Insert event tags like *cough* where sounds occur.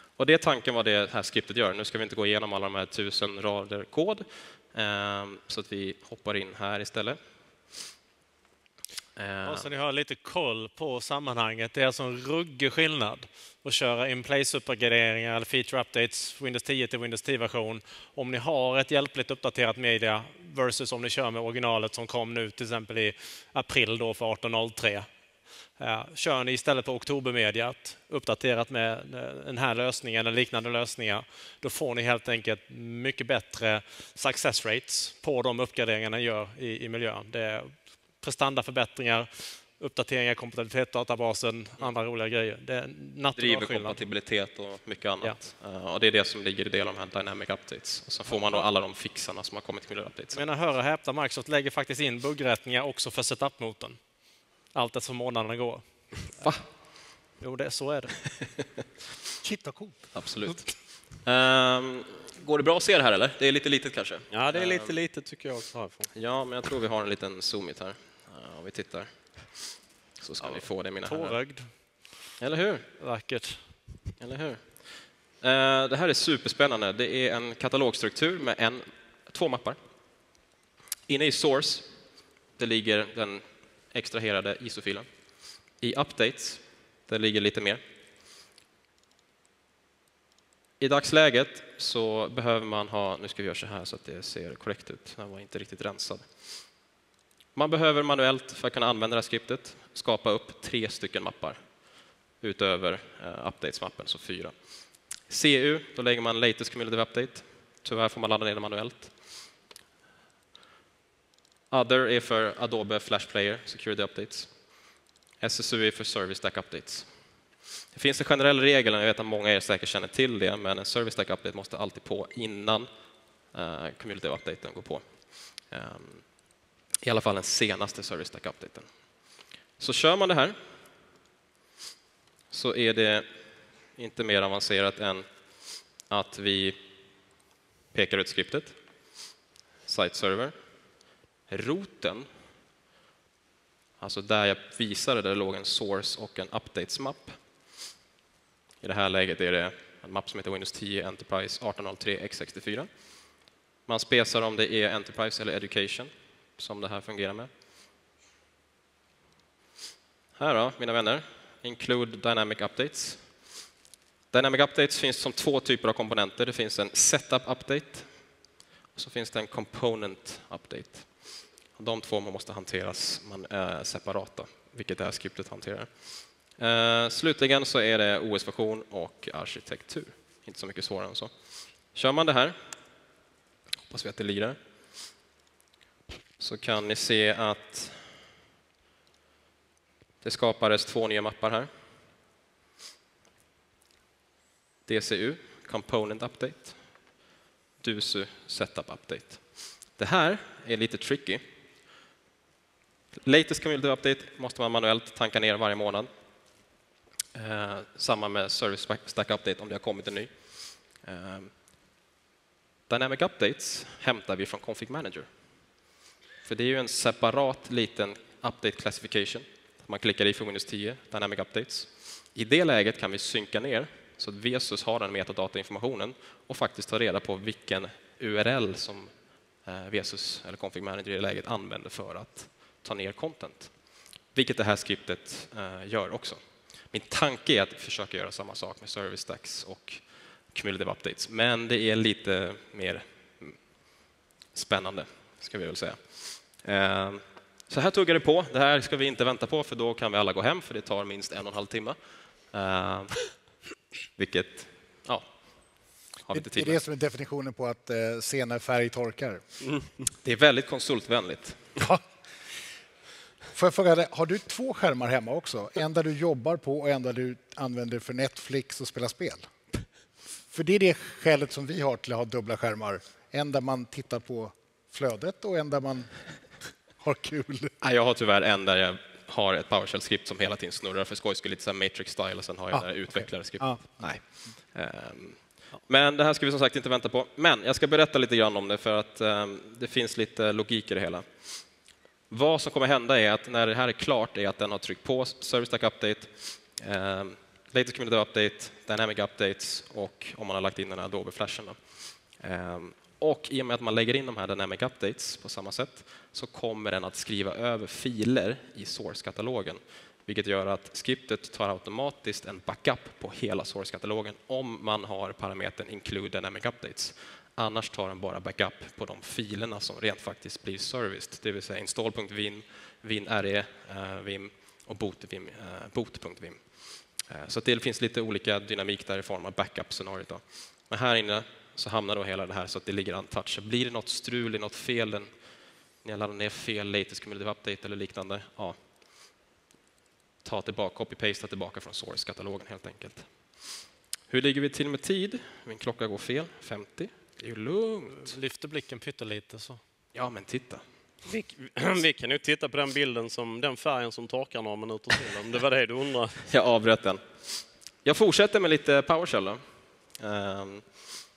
Och det är tanken vad det här skriptet gör. Nu ska vi inte gå igenom alla de här tusen rader kod, ehm, så att vi hoppar in här istället. Eh. Ja, så ni har lite koll på sammanhanget. Det är alltså en ruggig skillnad att köra in-place-uppgraderingar eller feature updates Windows 10 till Windows 10-version om ni har ett hjälpligt uppdaterat media versus om ni kör med originalet som kom nu till exempel i april då för 1803. Eh, kör ni istället på oktobermediat, uppdaterat med eh, den här lösningen eller liknande lösningar, då får ni helt enkelt mycket bättre success rates på de uppgraderingar ni gör i, i miljön. Det är prestandaförbättringar, uppdateringar i kompatibilitetsdatabasen, andra roliga grejer. Det driver kompatibilitet och mycket annat. Eh, och det är det som ligger i del av de här Dynamic Updates. Och så får man då alla de fixarna som har kommit till Updates. Men hör och häpna, Microsoft lägger faktiskt in buggrättningar också för setup-motorn. Allt eftersom månaderna går. *laughs* Va? Jo, det, så är det. *laughs* Shit vad coolt. Absolut. Ehm, går det bra att se det här eller? Det är lite litet kanske? Ja, det är lite litet tycker jag också härifrån. Ja, men jag tror vi har en liten zoomit här. Om vi tittar. Så ska ni få det mina herrar. Tårögd, Eller hur? vackert. Eller hur? Eh, Det här är superspännande. Det är en katalogstruktur med en, två mappar. Inne i Source det ligger den extraherade ISO-filen. I Updates det ligger lite mer. I dagsläget så behöver man ha, nu ska vi göra så här så att det ser korrekt ut, den var inte riktigt rensad. Man behöver manuellt för att kunna använda det här skriptet skapa upp tre stycken mappar utöver eh, updates-mappen, så fyra. CU, då lägger man latest cumulative update. Tyvärr får man ladda ner det manuellt. Other är för Adobe Flash Player Security Updates. SSU är för Service Stack Updates. Det finns en generell regel, och jag vet att många av er säkert känner till det, men en Service Stack Update måste alltid på innan uh, Cumulative Updaten går på. Um, i alla fall den senaste Service Stack Updaten. Så kör man det här så är det inte mer avancerat än att vi pekar ut skriptet, site server, roten, alltså där jag visade där det låg en source och en updates-mapp. I det här läget är det en mapp som heter Windows 10 Enterprise 1803 x64. Man spesar om det är Enterprise eller Education som det här fungerar med. Här då, mina vänner, Include Dynamic Updates. Dynamic Updates finns som två typer av komponenter. Det finns en Setup Update och så finns det en Component Update. De två måste hanteras man, äh, separata, vilket det här skriptet hanterar. Eh, slutligen så är det OS-version och arkitektur. Inte så mycket svårare än så. Kör man det här, hoppas vi att det lirar, så kan ni se att det skapades två nya mappar här. DCU, Component Update, DUSU, Setup Update. Det här är lite tricky. Latest Community Update måste man manuellt tanka ner varje månad. Eh, samma med Service Stack Update om det har kommit en ny. Eh, Dynamic Updates hämtar vi från Config Manager. För det är ju en separat liten update classification. Man klickar i för Windows 10, Dynamic Updates. I det läget kan vi synka ner så att Vesus har den metadatainformationen och faktiskt ta reda på vilken URL som VSUS Vesus eller Config Manager i det läget använder för att ta ner content. Vilket det här skriptet eh, gör också. Min tanke är att försöka göra samma sak med Service Stacks och Cumulative Updates, men det är lite mer mm, spännande, ska vi väl säga. Eh, så här tuggar det på. Det här ska vi inte vänta på, för då kan vi alla gå hem, för det tar minst en och en halv timme. Uh, *laughs* vilket, ja, har vi inte Det är tid det som är definitionen på att eh, se när färg torkar. Det är väldigt konsultvänligt. *laughs* Ja. Får jag fråga dig, har du två skärmar hemma också? En där du jobbar på och en där du använder för Netflix och spelar spel? För det är det skälet som vi har till att ha dubbla skärmar. En där man tittar på flödet och en där man har kul. Nej, Jag har tyvärr en där jag har ett PowerShell-skript som hela tiden snurrar för skojs skull, lite så Matrix-style, och sen har jag Ah, det där utvecklare skriptet. Ah. Nej. Ehm, Men det här ska vi som sagt inte vänta på. Men jag ska berätta lite grann om det, för att ehm, det finns lite logik i det hela. Vad som kommer hända är att när det här är klart är att den har tryckt på Service Stack Update, um, Latest Community Update, Dynamic Updates och om man har lagt in den här Adobe Flashen. Och i och med att man lägger in de här Dynamic Updates på samma sätt så kommer den att skriva över filer i source-katalogen. Vilket gör att skriptet tar automatiskt en backup på hela source-katalogen om man har parametern include dynamic updates. Annars tar den bara backup på de filerna som rent faktiskt blir serviced, det vill säga install.vim, vin.re, eh, vim och boot.vim. Eh, boot.vim. Eh, så det finns lite olika dynamik där i form av backup-scenariot. Men här inne så hamnar då hela det här så att det ligger untouched. Blir det något strul, något fel, den, ni har laddat ner fel latest cumulative update eller liknande, ja, ta tillbaka, copy-pasta tillbaka från source-katalogen helt enkelt. Hur ligger vi till med tid? Min klocka går fel, 50. Det är ju lugnt. Lyfter blicken pyttelite så. Ja, men titta. Vi, *clears throat* vi kan ju titta på den bilden som den färgen som torkar några minuter till, om det var det du undrade. *laughs* Jag avbröt den. Jag fortsätter med lite PowerShell. Då.